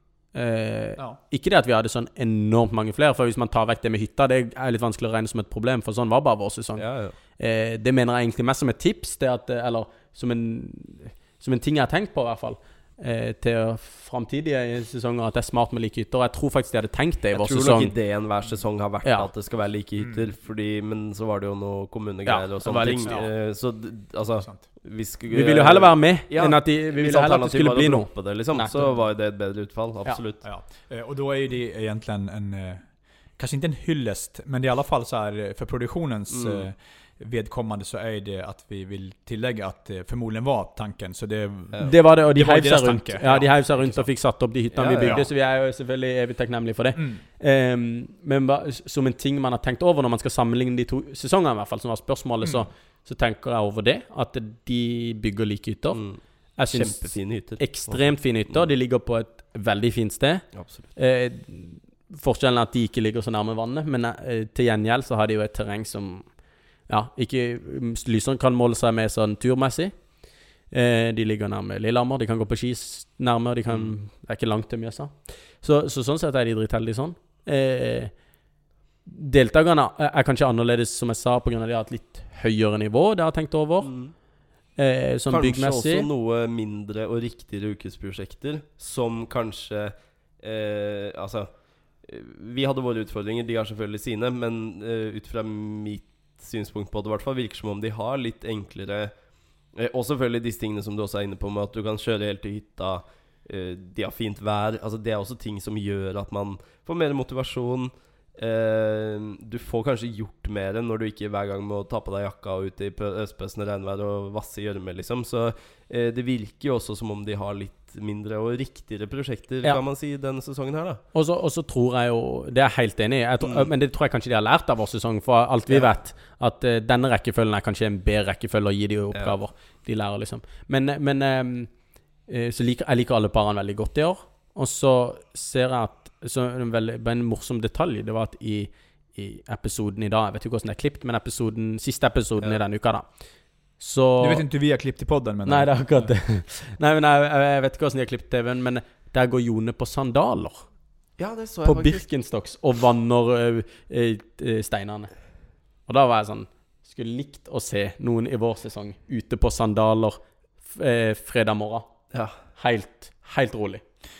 Eh, Ja. Ikke det at vi hadde sånn enormt mange flere, for hvis man tar vekk det med hytta, det er litt vanskelig å regne som et problem, for sånn var bare vår sesong. Ja, ja. Eh, det mener jeg egentlig mest som et tips, det at, eh, eller som en, som en ting jeg har tenkt på, i hvert fall. Eh, til framtidige sesonger, at det er smart med like hytter. Jeg tror faktisk de hadde tenkt det i vår sesong. Jeg tror nok ideen hver sesong har vært Ja. at det skal være like hytter, fordi, men så var det jo noe kommunegreier Ja, og sånne ting. ja. Eh, Så altså vi, skulle, Vi ville jo heller være med Ja, enn at de, vi ville heller at det skulle bli noe. det, liksom, Nei. så var jo det et bedre utfall. Absolutt. Ja. da er då är ju det egentligen en, Kanskje ikke en hyllest, men i alle fall så er for produksjonens produktionens Mm. Eh, vedkommande så er det at vi vil tillegge at det formodentlig var tanken. Så det, Det var det, og de heiv seg rundt. Ja, de heiv seg rundt og fikk satt opp de hyttene Ja, vi bygde, ja. så vi er jo selvfølgelig evig takknemlige for det. mm. Um, men som en ting man har tenkt over når man skal sammenligne de to sesongene, i hvert fall, som var spørsmålet, så, Mm. så tenker jeg over det. At de bygger like hytter. Mm. Jeg syns Kjempefine hytter. ekstremt fine hytter. De ligger på et veldig fint sted. Absolutt. Eh, forskjellen er at de ikke ligger så nærme vannet, men eh, til gjengjeld så har de jo et terreng som ja, ikke Lysand Lyseren kan måle seg med sånn turmessig. Eh, de ligger nærme Lillehammer, de kan gå på ski nærme, de kan, Mm. det er ikke langt til Mjøsa. Så, så sånn sett er de dritheldige sånn. Eh, deltakerne er kanskje annerledes, som jeg sa, pga. de har et litt høyere nivå, det har jeg tenkt over. Mm. Eh, sånn Kanskje byggmessig. også noe mindre og riktigere ukesprosjekter, som kanskje eh, Altså eh, Vi hadde våre utfordringer, de har selvfølgelig sine, men eh, ut fra mitt synspunkt på det, i hvert fall, virker som om de har litt enklere eh, Og selvfølgelig disse tingene som du også er inne på, med at du kan kjøre helt til hytta. eh, de har fint vær. Altså Det er også ting som gjør at man får mer motivasjon. Eh, du får kanskje gjort mer når du ikke hver gang må ta på deg jakka og ut i pø- østpøsende regnvær og vasse gjørme, liksom. Så det virker jo også som om de har litt mindre og riktigere prosjekter, Ja. kan man si, denne sesongen her, da. Og så, tror jeg jo Det er jeg helt enig i. Mm. Men det tror jeg kanskje de har lært av vår sesong, for alt vi Ja. vet. At uh, denne rekkefølgen er kanskje en bedre rekkefølge å gi de oppgaver. De lærer, liksom. Men, men ehm, eh, Så liker jeg liker alle parene veldig godt i år. Og så ser jeg at så en, veldig, en morsom detalj Det var at i, i episoden i dag Jeg vet ikke hvordan det er klippet, men episoden, siste episoden Ja. i denne uka, da Så Du vet inte hur vi har klippt i podden men Nei, det er akkurat det. Nei, men jeg, jeg, vet ikke hvordan de har klippet TV-en, men der går Jone på sandaler Ja, det så jeg på Birkenstocks og vanner ø, ø, ø, steinene. Og da var jeg sånn Skulle likt å se noen i vår sesong ute på sandaler f eh, fredag morgen. Ja. Helt, helt rolig.